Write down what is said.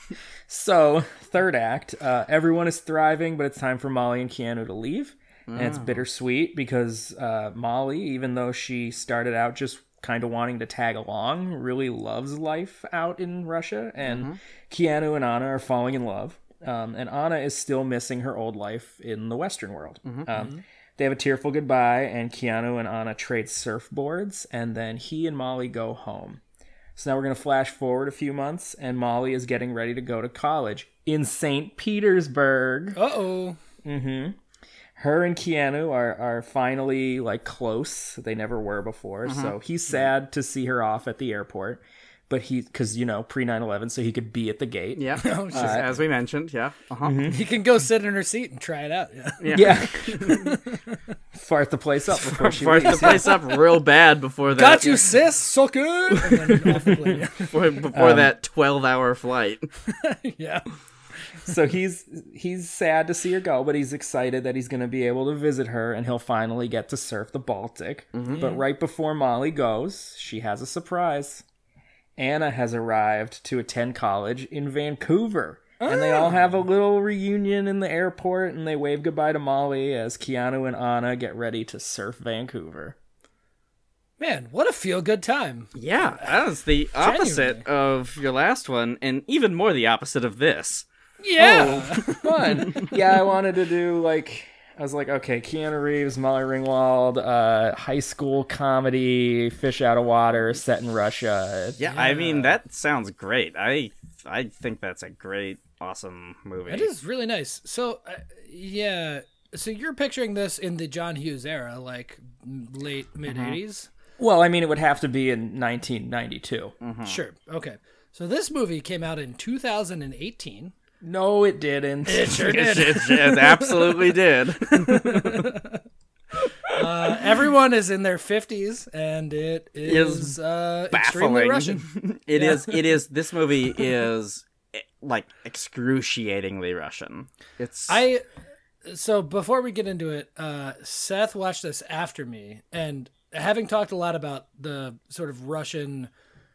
So, third act, uh, everyone is thriving, but it's time for Molly and Keanu to leave. And it's bittersweet because uh, Molly, even though she started out just kind of wanting to tag along, really loves life out in Russia. And Keanu and Anna are falling in love. Um, and Anna is still missing her old life in the Western world. Um, they have a tearful goodbye, and Keanu and Anna trade surfboards, and then he and Molly go home. So now we're going to flash forward a few months, and Molly is getting ready to go to college in St. Petersburg. Uh oh. Mm-hmm. Her and Keanu are, are finally like close. They never were before. Mm-hmm. So he's sad to see her off at the airport, but he, because, you know, pre 9 11, so he could be at the gate. Yeah. Oh, as we mentioned, yeah. Uh-huh. He can go sit in her seat and try it out. Yeah. Yeah. Fart the place up before she Fart the leaves. place up real bad before that Got you, sis, sucker. And then off the plane. before, before Um, that 12-hour flight. Yeah. so he's he's sad to see her go, but he's excited that he's going to be able to visit her and he'll finally get to surf the Baltic. But right before Molly goes, she has a surprise. Anna has arrived to attend college in Vancouver. And they all have a little reunion in the airport and they wave goodbye to Molly as Keanu and Anna get ready to surf Vancouver. Man, what a feel good time. Yeah, that was the opposite of your last one and even more the opposite of this. Yeah. fun. yeah, I wanted to do like I was like, okay, Keanu Reeves, Molly Ringwald, uh, high school comedy, fish out of water, set in Russia. Yeah, I mean that sounds great. I I think that's a great awesome movie. That is really nice. So, uh, yeah, so you're picturing this in the John Hughes era, like m- late mid 80s? Well, I mean, it would have to be in 1992. Mm. Sure. Okay. So this movie came out in 2018. No, it didn't. Sure It, it, it absolutely did. Uh, Everyone is in their 50s, and it is, uh, extremely baffling. Russian. It is- It is. This movie is eh, like excruciatingly Russian. It's. I so before we get into it, uh, Seth watched this after me, and having talked a lot about the sort of Russian